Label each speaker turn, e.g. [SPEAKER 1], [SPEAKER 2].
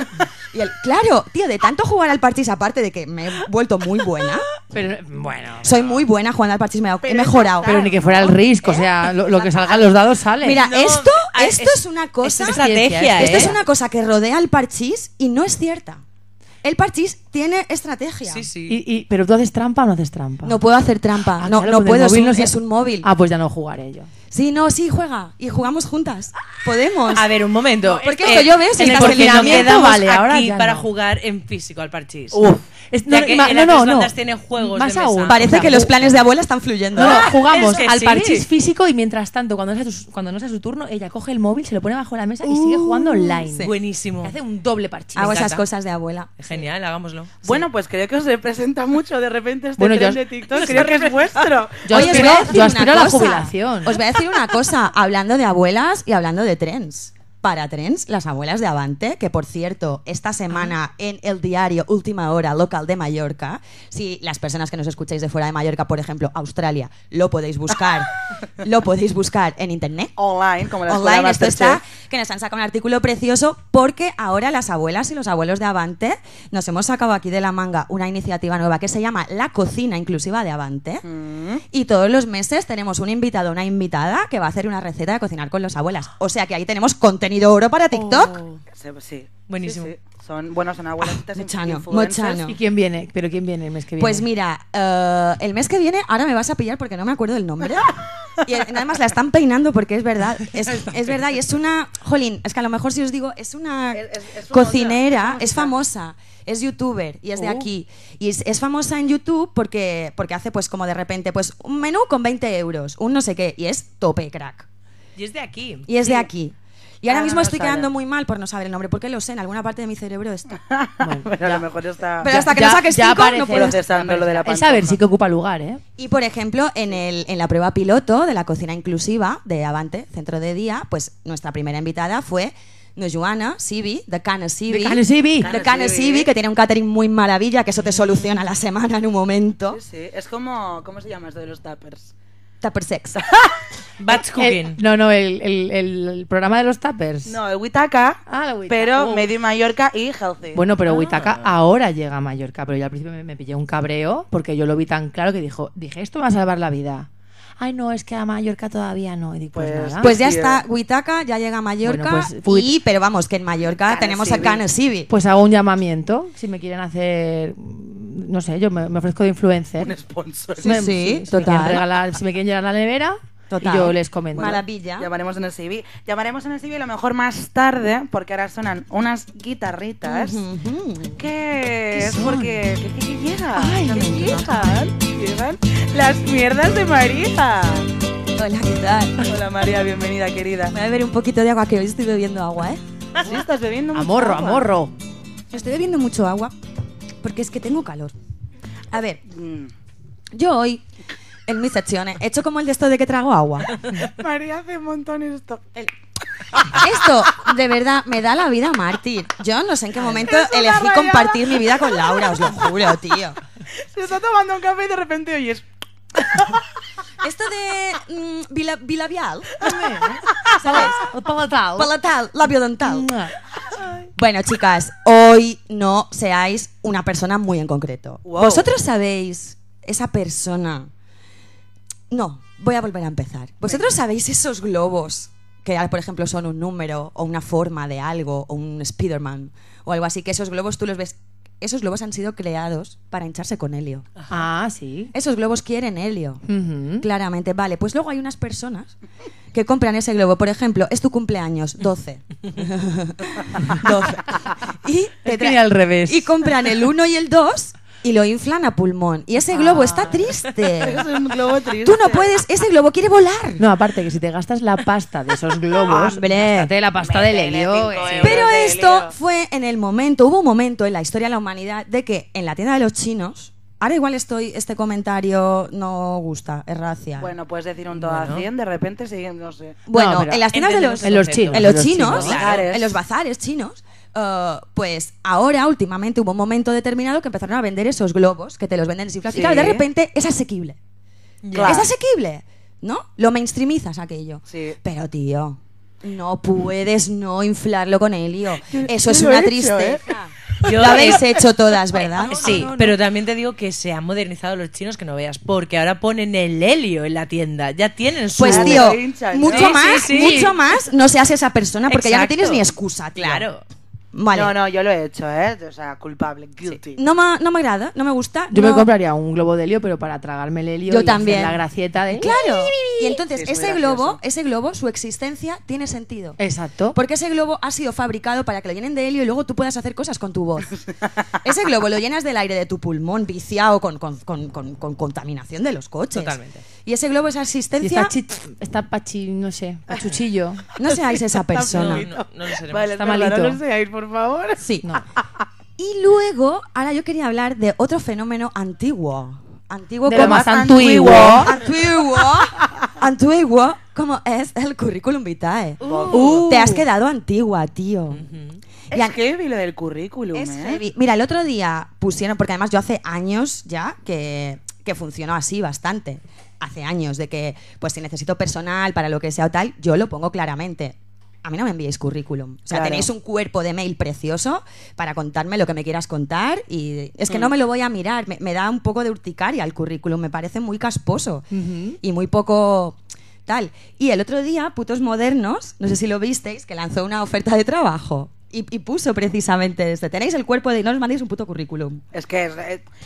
[SPEAKER 1] Y él, claro, tío, de tanto jugar al parchís, aparte de que me he vuelto muy buena,
[SPEAKER 2] Pero, bueno.
[SPEAKER 1] soy muy buena jugando al parchís, me he dado- he
[SPEAKER 3] Pero eso
[SPEAKER 1] mejorado.
[SPEAKER 3] está-
[SPEAKER 2] Pero ni que fuera el risco, o sea, lo, lo que salgan los dados sale.
[SPEAKER 1] Mira,
[SPEAKER 4] No,
[SPEAKER 1] esto,
[SPEAKER 4] ah,
[SPEAKER 1] esto
[SPEAKER 4] es-
[SPEAKER 1] es, una cosa.
[SPEAKER 4] es estrategia,
[SPEAKER 1] Esto
[SPEAKER 4] ¿eh?
[SPEAKER 1] es una cosa que rodea al parchís y no es cierta. El parchís tiene estrategia.
[SPEAKER 4] Sí, sí.
[SPEAKER 2] Y- y- pero tú haces trampa o no haces trampa.
[SPEAKER 1] No puedo hacer trampa.
[SPEAKER 2] Ah,
[SPEAKER 1] no,
[SPEAKER 2] claro,
[SPEAKER 1] no
[SPEAKER 2] pues
[SPEAKER 1] puedo,
[SPEAKER 2] del
[SPEAKER 1] es
[SPEAKER 2] móvil
[SPEAKER 1] un,
[SPEAKER 2] no se-
[SPEAKER 1] es un móvil.
[SPEAKER 2] Ah, pues ya no jugaré yo.
[SPEAKER 1] Sí, no, sí, juega. Y jugamos juntas. Podemos.
[SPEAKER 4] A ver, un momento.
[SPEAKER 1] No, porque esto yo veo si
[SPEAKER 4] en el
[SPEAKER 1] estás
[SPEAKER 4] confinamiento
[SPEAKER 2] peleando.
[SPEAKER 4] vale,
[SPEAKER 2] Vale, ahora
[SPEAKER 4] aquí
[SPEAKER 2] ya
[SPEAKER 4] para
[SPEAKER 2] no.
[SPEAKER 4] jugar en físico al parchís.
[SPEAKER 2] Uf. Es-
[SPEAKER 4] Ya que
[SPEAKER 2] ima-
[SPEAKER 4] en las tres bandas tiene juegos
[SPEAKER 2] Más
[SPEAKER 4] de
[SPEAKER 2] aún.
[SPEAKER 4] mesa.
[SPEAKER 1] Parece
[SPEAKER 2] O sea,
[SPEAKER 1] que los planes de abuela están fluyendo.
[SPEAKER 2] No, no, jugamos
[SPEAKER 4] es que
[SPEAKER 2] al
[SPEAKER 4] sí.
[SPEAKER 2] parchís físico y mientras tanto, cuando no, sea su, cuando no sea su turno, ella coge el móvil, se lo pone bajo la mesa y sigue
[SPEAKER 4] Uh,
[SPEAKER 2] jugando online.
[SPEAKER 4] Buenísimo.
[SPEAKER 2] Hace un doble parchís.
[SPEAKER 1] Hago esas
[SPEAKER 4] encanta.
[SPEAKER 1] cosas de abuela.
[SPEAKER 4] Genial, hagámoslo.
[SPEAKER 3] Bueno, pues creo que os representa mucho de repente este
[SPEAKER 2] Bueno, yo-
[SPEAKER 3] tren de TikTok. Creo que es vuestro.
[SPEAKER 2] Yo
[SPEAKER 1] Oye, os voy a
[SPEAKER 2] aspiro,
[SPEAKER 1] decir
[SPEAKER 2] yo
[SPEAKER 1] una
[SPEAKER 2] aspiro a la
[SPEAKER 1] cosa.
[SPEAKER 2] jubilación.
[SPEAKER 1] Os voy a decir una cosa, hablando de abuelas y hablando de trens. Para trens, las abuelas de Avante, que por cierto, esta
[SPEAKER 2] Ah.
[SPEAKER 1] semana en el diario Última Hora Local de Mallorca, si las personas que nos escucháis de fuera de Mallorca, por ejemplo, Australia, lo podéis buscar, lo podéis buscar en internet.
[SPEAKER 3] Online, como la escuela
[SPEAKER 1] online, esto está,
[SPEAKER 3] Masterchef.
[SPEAKER 1] que nos han sacado un artículo precioso porque ahora las abuelas y los abuelos de Avante nos hemos sacado aquí de la manga una iniciativa nueva que se llama La Cocina Inclusiva de Avante
[SPEAKER 3] Mm.
[SPEAKER 1] y todos los meses tenemos un invitado o una invitada que va a hacer una receta de cocinar con los abuelas. O sea que ahí tenemos contenido oro para TikTok.
[SPEAKER 3] Sí, pues sí.
[SPEAKER 4] Buenísimo.
[SPEAKER 3] Sí, sí. Son, bueno, son abuelitas
[SPEAKER 1] Ah,
[SPEAKER 3] influencers.
[SPEAKER 1] Mochano, Mochano.
[SPEAKER 2] ¿Y quién viene? ¿Pero quién viene el mes que viene?
[SPEAKER 1] Pues mira, eh, el mes que viene, ahora me vas a pillar porque no me acuerdo el nombre. Y eh, nada más la están peinando porque es verdad. Es, es verdad y es una. Jolín, es que a lo mejor si os digo, es una
[SPEAKER 3] Es- es- es famosa,
[SPEAKER 1] cocinera,
[SPEAKER 3] es
[SPEAKER 1] es famosa. Es youtuber y es
[SPEAKER 2] Oh.
[SPEAKER 1] de aquí. Y es, es famosa en YouTube porque, porque hace pues como de repente pues un menú con 20 euros, un no sé qué, y es tope crack.
[SPEAKER 4] Y es de aquí.
[SPEAKER 1] Y es de aquí. Y
[SPEAKER 2] Ah,
[SPEAKER 1] ahora
[SPEAKER 3] Ahora
[SPEAKER 1] mismo
[SPEAKER 3] no
[SPEAKER 1] estoy
[SPEAKER 3] sale.
[SPEAKER 1] quedando muy mal por no saber el nombre, porque lo sé, en alguna parte de mi cerebro está.
[SPEAKER 2] Bueno,
[SPEAKER 3] Pero a lo mejor está
[SPEAKER 1] Pero
[SPEAKER 3] ya
[SPEAKER 1] hasta que
[SPEAKER 2] ya-
[SPEAKER 1] no saques
[SPEAKER 2] ya
[SPEAKER 1] cinco, no
[SPEAKER 2] aparecerá.
[SPEAKER 1] puedo
[SPEAKER 3] procesando lo de la
[SPEAKER 2] El
[SPEAKER 3] pantalla.
[SPEAKER 2] saber sí que ocupa lugar, ¿eh?
[SPEAKER 1] Y por ejemplo, en, el, en la prueba piloto de la cocina inclusiva de Avante, centro de día, pues nuestra primera invitada fue no, Joana Sibi, de Cana Sibi.
[SPEAKER 2] De Cana Sibi.
[SPEAKER 1] De Cana Sibi, que tiene un catering muy maravilla, que eso te soluciona la semana en un momento.
[SPEAKER 3] Sí, sí. Es como, ¿cómo se llama esto de los tappers?
[SPEAKER 1] Tupper sex.
[SPEAKER 2] Ah,
[SPEAKER 4] Batch cooking.
[SPEAKER 2] El- Eh, no, no, el, el- el- el programa de los tappers.
[SPEAKER 3] No, el Witaka,
[SPEAKER 2] Ah, el Witaka.
[SPEAKER 3] pero
[SPEAKER 2] Uh.
[SPEAKER 3] medio Mallorca y healthy.
[SPEAKER 2] Bueno,
[SPEAKER 1] Ah.
[SPEAKER 2] pero Huitaca ahora llega a Mallorca, pero yo al principio me, me pillé un cabreo porque yo lo vi tan claro que dijo, dije, esto me va a salvar la vida. Ay, no, es que a Mallorca todavía no. Y digo, pues,
[SPEAKER 3] Pues-
[SPEAKER 2] nada.
[SPEAKER 1] Pues ya
[SPEAKER 3] Sí,
[SPEAKER 1] está,
[SPEAKER 3] eh.
[SPEAKER 1] Huitaca ya llega a Mallorca.
[SPEAKER 2] Bueno, pues, Huit-
[SPEAKER 1] y, pero vamos, que en Mallorca
[SPEAKER 3] Cana
[SPEAKER 1] tenemos a
[SPEAKER 3] Sibi.
[SPEAKER 1] Cana Sibi.
[SPEAKER 2] Pues hago un llamamiento, si me quieren hacer, mm, no sé, yo me, me ofrezco de influencer.
[SPEAKER 3] un sponsor.
[SPEAKER 1] Sí,
[SPEAKER 2] Me-
[SPEAKER 1] sí,
[SPEAKER 2] si me quieren
[SPEAKER 1] total.
[SPEAKER 2] regalar- si me quieren llenar la nevera,
[SPEAKER 1] Total.
[SPEAKER 2] y yo les comento.
[SPEAKER 1] Maravilla.
[SPEAKER 3] Llamaremos en el CV. Llamaremos en el CV a lo mejor más tarde, porque ahora sonan unas guitarritas. ¿Qué es? Porque ¿qué, qué llega?
[SPEAKER 2] Ay,
[SPEAKER 3] ¿Qué
[SPEAKER 2] no me
[SPEAKER 3] llegan? Llegan las mierdas de María.
[SPEAKER 1] Hola, ¿qué tal?
[SPEAKER 3] Hola María, bienvenida querida.
[SPEAKER 1] Voy a beber un poquito de agua, que hoy estoy bebiendo agua, ¿eh?
[SPEAKER 3] Sí, estás bebiendo mucho
[SPEAKER 2] Amorro,
[SPEAKER 3] agua.
[SPEAKER 2] amorro.
[SPEAKER 1] Estoy bebiendo mucho agua porque es que tengo calor. A ver,
[SPEAKER 3] Mm.
[SPEAKER 1] yo hoy en mis secciones he hecho como el de esto de que trago agua.
[SPEAKER 3] María hace un montón esto. El-
[SPEAKER 1] Esto de verdad me da la vida mártir. Yo no sé en qué momento
[SPEAKER 3] Es una
[SPEAKER 1] elegí
[SPEAKER 3] rayada.
[SPEAKER 1] compartir mi vida con Laura, os lo juro, tío.
[SPEAKER 3] Se está tomando un café y de repente oyes.
[SPEAKER 1] Esto de mm, bila- bilabial,
[SPEAKER 2] ¿Sabes? O palatal.
[SPEAKER 1] palatal, labio dental.
[SPEAKER 2] Mua.
[SPEAKER 1] Bueno, chicas, hoy no seáis una persona muy en concreto.
[SPEAKER 3] Wow.
[SPEAKER 1] Vosotros sabéis esa persona. No, voy a volver a empezar. Vosotros sabéis esos globos que, ah, por ejemplo, son un número o una forma de algo o un Spiderman o algo así, que esos globos tú los ves. Esos globos han sido creados para hincharse con helio.
[SPEAKER 2] Ah, sí.
[SPEAKER 1] Esos globos quieren helio.
[SPEAKER 2] Ujú.
[SPEAKER 1] Claramente, vale. Pues luego hay unas personas que compran ese globo. Por ejemplo, es tu cumpleaños, 12. 12. Y, te
[SPEAKER 2] Es que
[SPEAKER 1] tra-
[SPEAKER 2] ni al revés.
[SPEAKER 1] y compran el 1 y el 2 y lo inflan a pulmón. Y ese globo
[SPEAKER 2] Ah.
[SPEAKER 1] está triste.
[SPEAKER 3] Es un globo triste.
[SPEAKER 1] Tú no puedes, ese globo quiere volar.
[SPEAKER 2] No, aparte que si te gastas la pasta de esos globos,
[SPEAKER 1] Hombre.
[SPEAKER 2] gástate la pasta del
[SPEAKER 3] Métele
[SPEAKER 2] helio.
[SPEAKER 3] cinco
[SPEAKER 2] eh.
[SPEAKER 3] euros.
[SPEAKER 1] Pero
[SPEAKER 3] de
[SPEAKER 1] esto
[SPEAKER 3] lío.
[SPEAKER 1] fue en el momento, hubo un momento en la historia de la humanidad de que en la tienda de los chinos, ahora igual estoy, este comentario no gusta, es racial.
[SPEAKER 3] Bueno, puedes decir un todo a 100, de repente sí, no sé.
[SPEAKER 1] Bueno,
[SPEAKER 2] No, pero
[SPEAKER 1] en las tiendas de
[SPEAKER 4] entendemos
[SPEAKER 1] los,
[SPEAKER 2] En los
[SPEAKER 4] concepto.
[SPEAKER 2] chinos.
[SPEAKER 1] en los chinos,
[SPEAKER 3] Claro.
[SPEAKER 1] en los bazares chinos, eh, pues ahora últimamente hubo un momento determinado que empezaron a vender esos globos que te los venden desinflados. Y
[SPEAKER 3] Sí.
[SPEAKER 1] claro, de repente es asequible.
[SPEAKER 3] Claro.
[SPEAKER 1] Es asequible, ¿no? Lo mainstreamizas aquello.
[SPEAKER 3] Sí.
[SPEAKER 1] Pero tío, no puedes no inflarlo con helio. Eso es
[SPEAKER 3] yo lo
[SPEAKER 1] una
[SPEAKER 3] he hecho,
[SPEAKER 1] tristeza.
[SPEAKER 4] ¿eh? Yo-
[SPEAKER 1] Lo habéis hecho todas, ¿verdad?
[SPEAKER 4] Sí, pero también te digo que se han modernizado los chinos que no veas, porque ahora ponen el helio en la tienda, ya tienen su...
[SPEAKER 1] Pues
[SPEAKER 3] Claro,
[SPEAKER 1] tío,
[SPEAKER 3] lo hinchan,
[SPEAKER 1] mucho
[SPEAKER 4] ¿no? Sí,
[SPEAKER 1] más,
[SPEAKER 4] sí, sí.
[SPEAKER 1] mucho más no seas esa persona porque ya no
[SPEAKER 4] Exacto.
[SPEAKER 1] tienes ni excusa, tío.
[SPEAKER 4] Claro.
[SPEAKER 1] Vale.
[SPEAKER 3] No, no, yo lo he hecho, ¿eh? O sea, culpable, guilty.
[SPEAKER 1] No me, no me agrada, no me gusta.
[SPEAKER 2] Yo
[SPEAKER 1] no-
[SPEAKER 2] me compraría un globo de helio, pero para tragarme el helio
[SPEAKER 1] Yo
[SPEAKER 2] y
[SPEAKER 1] también.
[SPEAKER 2] hacer la gracieta de...
[SPEAKER 1] Claro. Y entonces
[SPEAKER 3] Sí, es muy
[SPEAKER 1] ese
[SPEAKER 3] gracioso.
[SPEAKER 1] globo, ese globo, su existencia tiene sentido.
[SPEAKER 2] Exacto.
[SPEAKER 1] Porque ese globo ha sido fabricado para que lo llenen de helio y luego tú puedas hacer cosas con tu voz. Ese globo lo llenas del aire de tu pulmón viciado con, con- con- con- con contaminación de los coches.
[SPEAKER 4] Totalmente.
[SPEAKER 1] Y ese globo, esa
[SPEAKER 2] Y está,
[SPEAKER 1] existencia,
[SPEAKER 2] chi- está pachi, no sé,
[SPEAKER 1] Ah.
[SPEAKER 2] pachuchillo.
[SPEAKER 1] no seáis esa
[SPEAKER 4] No,
[SPEAKER 1] persona.
[SPEAKER 4] no, no lo seremos.
[SPEAKER 3] Vale,
[SPEAKER 2] está
[SPEAKER 3] Perla, no
[SPEAKER 2] malito.
[SPEAKER 3] lo seáis, por favor.
[SPEAKER 1] Sí.
[SPEAKER 2] No.
[SPEAKER 1] Y luego, ahora yo quería hablar de otro fenómeno antiguo. Antiguo
[SPEAKER 2] De
[SPEAKER 1] como
[SPEAKER 2] lo más
[SPEAKER 3] antiguo.
[SPEAKER 1] antiguo,
[SPEAKER 2] antiguo.
[SPEAKER 1] antiguo como es el currículum vitae.
[SPEAKER 3] Uh.
[SPEAKER 1] Te has quedado antigua, tío. Y
[SPEAKER 3] Es
[SPEAKER 1] an-
[SPEAKER 3] heavy lo del currículum,
[SPEAKER 1] es
[SPEAKER 3] ¿eh?
[SPEAKER 1] heavy. Mira, el otro día pusieron, porque además yo hace años ya que, que funcionó así bastante. Hace años de que, pues si necesito personal para lo que sea o tal, yo lo pongo claramente. A mí no me enviéis currículum. O sea,
[SPEAKER 3] Claro.
[SPEAKER 1] tenéis un cuerpo de mail precioso para contarme lo que me quieras contar y es
[SPEAKER 3] Mm.
[SPEAKER 1] que no me lo voy a mirar. Me, me da un poco de urticaria el currículum. Me parece muy casposo y muy poco tal. Y el otro día, Putos Modernos, no sé si lo visteis, que lanzó una oferta de trabajo y, y puso precisamente este. Tenéis el cuerpo de no os mandéis un puto currículum.
[SPEAKER 3] Es que es... eh,